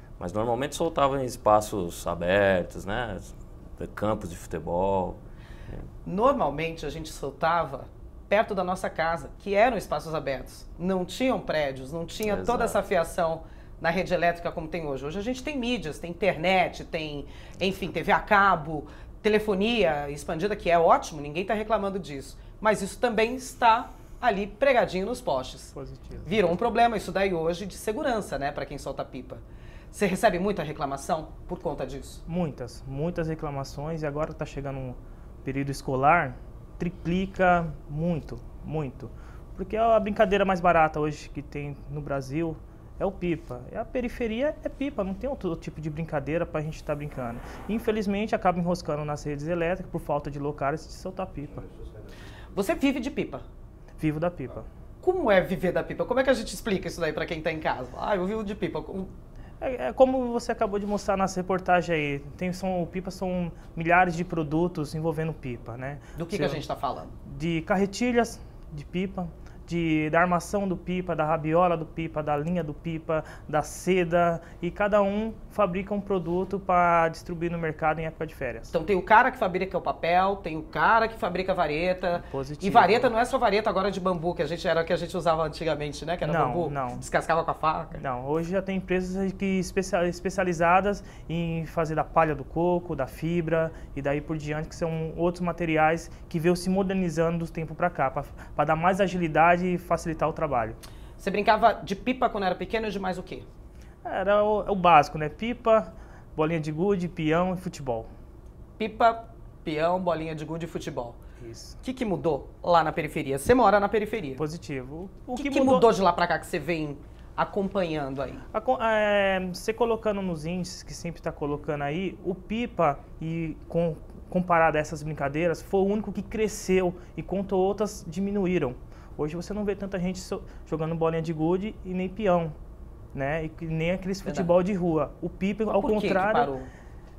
Mas normalmente soltava em espaços abertos, né? Campos de futebol. Normalmente a gente soltava perto da nossa casa, que eram espaços abertos. Não tinham prédios, não tinha Exato. toda essa fiação na rede elétrica como tem hoje. Hoje a gente tem mídias, tem internet, tem, enfim, TV a cabo, telefonia expandida, que é ótimo, ninguém está reclamando disso. Mas isso também está ali pregadinho nos postes. Positivo. Virou um problema isso daí hoje de segurança, né, para quem solta pipa. Você recebe muita reclamação por conta disso? Muitas, muitas reclamações e agora está chegando um período escolar, triplica muito, muito. Porque a brincadeira mais barata hoje que tem no Brasil é o pipa. E a periferia é pipa, não tem outro tipo de brincadeira para a gente estar tá brincando. Infelizmente, acaba enroscando nas redes elétricas por falta de locais de soltar pipa. Você vive de pipa? Vivo da pipa. Como é viver da pipa? Como é que a gente explica isso daí para quem está em casa? Ah, eu vivo de pipa. É, é, como você acabou de mostrar nessa reportagem aí. Tem, são, pipa são milhares de produtos envolvendo pipa, né? Do que, que a gente está falando? De carretilhas de pipa, de, da armação do pipa, da rabiola do pipa, da linha do pipa, da seda e cada um fabrica um produto para distribuir no mercado em época de férias. Então tem o cara que fabrica o papel, tem o cara que fabrica vareta. Positivo. E vareta não é só vareta agora de bambu que a gente era que a gente usava antigamente, né? Que era não, bambu, não. descascava com a faca. Não, hoje já tem empresas que especializadas em fazer da palha do coco, da fibra e daí por diante que são outros materiais que veio se modernizando do tempo para cá para dar mais agilidade e facilitar o trabalho. Você brincava de pipa quando era pequeno e de mais o quê? Era o, o básico, né? Pipa, bolinha de gude, peão e futebol. Pipa, peão, bolinha de gude e futebol. Isso. O que, que mudou lá na periferia? Você mora na periferia. Positivo. O que, que, que mudou... mudou... de lá para cá que você vem acompanhando aí? É, você colocando nos índices que sempre está colocando aí, o pipa e com, comparado a essas brincadeiras foi o único que cresceu enquanto outras diminuíram. Hoje você não vê tanta gente jogando bolinha de gude e nem peão, né? E nem aqueles futebol de rua. O pipa, ao contrário,